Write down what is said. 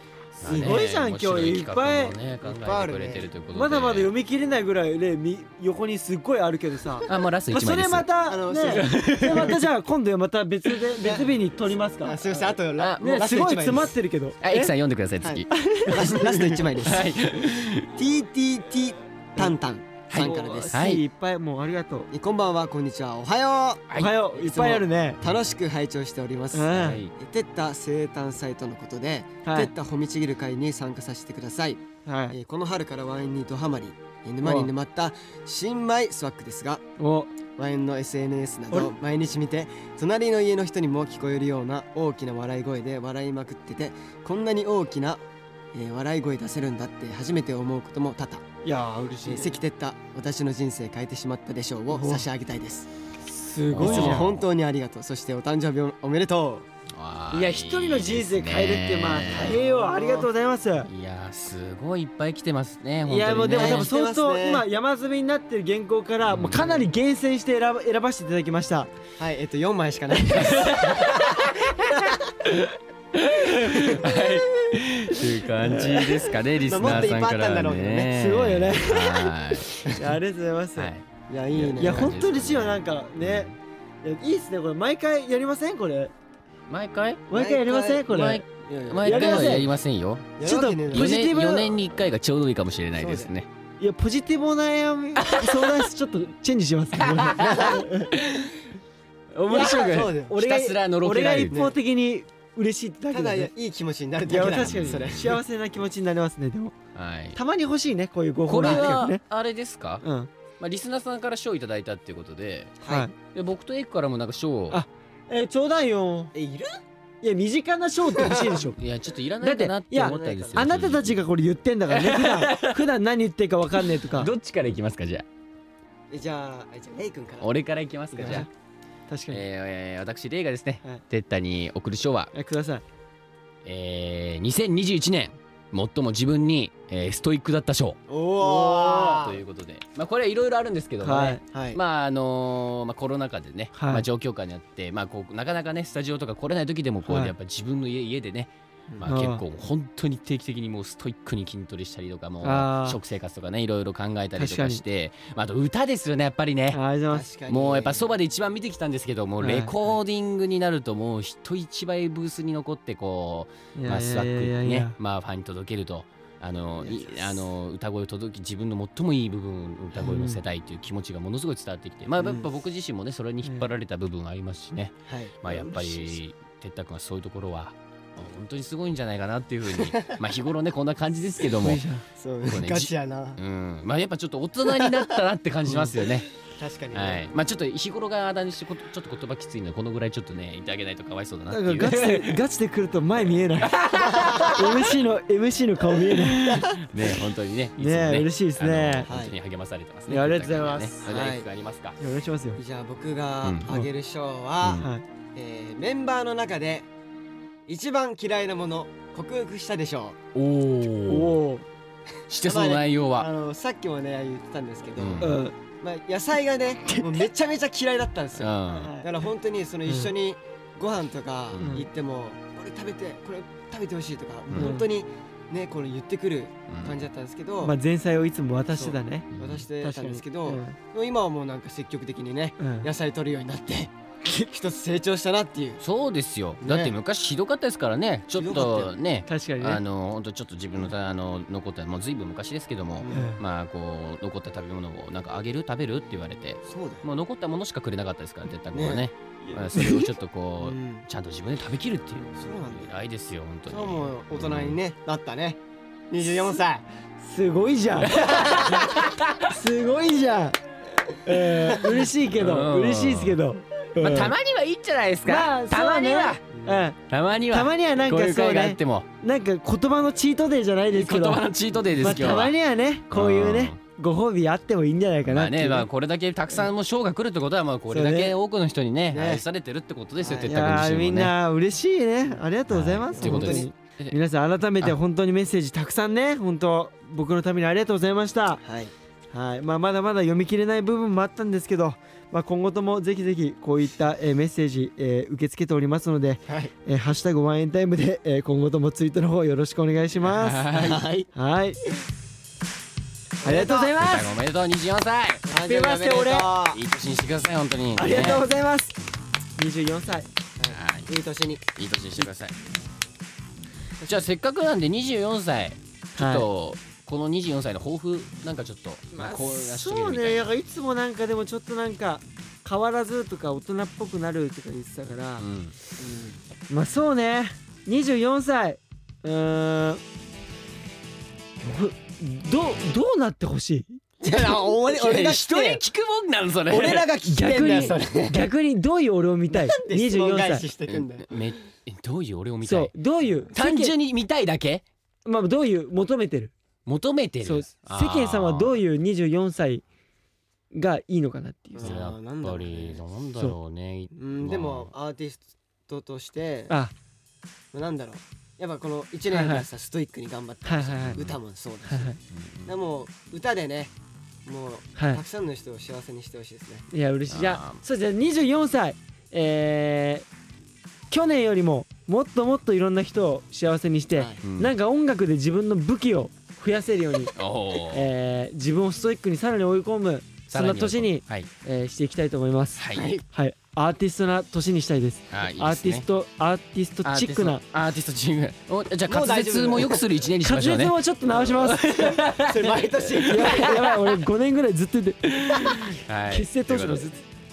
すごいじゃん今日いっぱい面白い企画もねいっぱいあるね考えてくれてるということでまだまだ読み切れないぐらいねみ横にすっごいあるけどさあもうラストまあ1そ枚でれすまあたのねそれまたじゃあ今度はまた別で別日に撮りますからあすいませんあとラあもうねラスすトごい一枚です詰まってるけどあいくさん読んでくださいはい次ラスラスト1枚です。はい TTT タンタンさんからです。ははいいいっぱいもうありがとうこんばんは、こんにちは、おはよおはよういっぱいあるねう。楽しく拝聴しております。うんはいテッタ生誕祭とのことで、はテいッタ褒めちぎる会に参加させてください。はいえーこの春からワインにドハマり、えー沼に沼った新米スワックですが、おワインの SNS なあど毎日見て隣の家の人にも聞こえるような大きな笑い声で笑いまくっててこんなに大きなえー笑い声出せるんだって初めて思うことも多々、いやー嬉えしー、い関哲太私の人生変えてしまったでしょうを差し上げたいですすいごいつじもゃん本当にありがとうそしてお誕生日おめでとわあいや一人の人生変えるってまあいいです大ね変よありがとうございますいやすごいいっぱい来てますねいやもう本で当もにね多分相当ね今山積みになってる原稿からもうかなり厳選して選ば選ばせていただきましたうはいえっと4枚しかないですっていう感じですかねリスナーさんからもっといっぱいあったんだろうはけどねねすごいよねはいやありがとうございます、、い、はいい、いやいいねや本当に嬉しいよなんかねいやいいっすねこれ毎回やりませんこれ毎回毎回やりませんこれ毎いやいや毎やり回まはせんやりませんよやちょるっわとけねえだろポ4ジティ年ブ四年に1回がちょうどいいかもしれないですねいやポジティブお悩み相談室ちょっとチェンジします 面白いやそくうだよ俺がひたすらのろけ俺らがれる一方的に嬉しいってだけただだねいい気持ちになるいだけやだ確かからにそれ幸せな気持ちになりますねでもはいたまに欲しいねこういうごこ褒れ美企画はねあれですか、うんまあ、リスナーさんから賞いただいたっていうことではいで僕とエイクからもなんか賞をあえちょうだいよえいるいや身近な賞って欲 しいでしょいやちょっといらないかなって思ったんですよあなたたちがこれ言ってんだからね普 段普段何言ってるか分かんねえとかどっちからいきますかじゃあえじゃあえじゃあレイ君から俺からいきますかじゃあ、確かにえーえー私レイがですね、はいテッタに送る賞は、えくださいえー、2021年最も自分に、えーストイックだった賞おとおいうことで、まあ、これはいろいろあるんですけどもね、はいはいまああのーまあ、コロナ禍でね、はいまあ、状況下にあって、まあ、こうなかなかねスタジオとか来れない時でもこう、はいやっぱ自分の家家でね、まあ、うん結構本当に定期的にもうストイックに筋トレしたりとかもあうー食生活とかねいろいろ考えたりと確かかにして、まあ、あと歌ですよねやっぱりあね。ありがとうございます確かにもうやっぱそばで一番見てきたんですけどもうはいレコーディングになるともう人一倍ブースに残ってこう、まあ、スワックにねまあファンに届けるとあのいいやそうですあの歌声を届き自分の最もいい部分を歌声の世代という気持ちがものすごい伝わってきて、まあうんやっぱ僕自身もねそれに引っ張られた部分ありますしね、はいまあやっぱり哲太君はそういうところは本当にすごいんじゃないかなっていうふうにまあ日頃ねこんな感じですけどもいい。じゃんそうこれねガチやなうん、まあやっぱちょっと大人になったなって感じますよね。確かにねはい、まあちょっと日頃があだにしてことちょっと言葉きついのでこのぐらいちょっとね言ってあげないとかわいそうだなってないんうかガチでガチで来ると前見えない MC の MC の顔見えない ね本当にねいつもね嬉しいですねあの本当に励まされてますね、いやありがとうございますねはい何かありますかお願いしますよじゃあ僕がうんあげる賞は、うんはいえーメンバーの中で一番嫌いなもの克服したでしょおおおおしてその内容うはあのさっきもね言ってたんですけど、うんーうんまあ、野菜がねもうめちゃめちゃ嫌いだったんですうよんだから本当にその一緒にご飯とかうん行っても、これ食べてこれ食べてほしいとか、うん本当にねこの言ってくるうん感じだったんですけど、まあ前菜をいつも渡してたね渡して確たかんにですけど、うんもう今はもうなんか積極的にねうん野菜取るようになって 一つ成長したなっていうそうですよねだって昔ひどかったですからねちょっひどかったとよね確かにあねの本当ちょっと自分のたあの残ったもう随分昔ですけども、うんまあこう残った食べ物をなんかあげる食べるって言われてそうだよ、もう残ったものしかくれなかったですから哲太君はねねまあ、それをちょっとうこう、ん、ちゃんと自分で食べきるっていうそうなんだよ偉いですよ本当そにれはもう大人に、ね、なったね24歳すごいじ ゃんすごいじゃんえー嬉しいけうどん嬉しいですけどうんまあ、うんたまにはいいんじゃないですか、まあたまには、うんたまにはたまにはなんこういかうそう会があっねてもなんか言葉のチートデーじゃないですけ言ど葉のチートデーでますあ今た日まは、にはねこういうねご褒美あってもいいんじゃないかまなあっていねうまねあこれだけたくさんもう賞が来るってことはまあこれだそうけね多くの人にねね愛されてるってことですよはい哲い太君や自ーみ身んもねな嬉しいねありがとうございまはすということ本で当すに皆さん改めてあ本当にメッセージたくさんね本当僕のためにありがとうございましたはいはいまあまだまだ読み切れない部分もあったんですけどまあ今後ともぜひぜひこういったえーメッセージえー受け付けておりますのではいえーハッシュタグワンエンタイムでえー今後ともツイートの方よろしくお願いしますはいはいありがとうございま哲太す君おめでとう24歳誕出まして俺生日おめでとういい年にしてください本当に、ね、ありがとうございます24歳はいいい年にいい年にしてくださいじゃあせっかくなんで24歳ちょっと、この24歳の抱負なんかちょっと、まあ、こうやしとけそるうみたねいなだからいつもなんかでもちょっとなんか変わらずとか大人っぽくなるとか言ってたから、うんまあそうね24歳うーん僕どうどうなってほ しじゃあ俺俺いやが来人にて聞くもんなんそれ俺らがい聞てん逆だよにそれ逆にどういう俺を見たいで質問24返し歳してくんだよめどういう俺を見たそういどういう単純に見たいだけまあどういう求めてる求めてるそう世間さんはどういういう24歳がいいのかなっていううさんやっぱりなんだろうねうんでもアーティストとしてあなんだろうやっぱこの1年間さストイックに頑張ってるしはいはいはい歌もそうだはいしはいでも歌でねもうはいたくさんの人を幸せにしてほしいですねいや嬉しいじゃああーそうじゃあ24歳えー去年よりももっともっといろんな人を幸せにして、はいなんか音楽で自分の武器を増やせるよ うに、おおーえー自分をストイックにさらに追い込むそんな年に、はいえーしていきたいと思いますはいはいはいアーティストな年にしたいですあいいですねアーティストアーティストチックなアーティストチックおじゃあもう滑大丈夫舌も良くする一年にしま滑しょ うね舌をちょっと直しますそれ毎年やばいやばい俺5年ぐらいずっと言 ってはい結成当初のずっ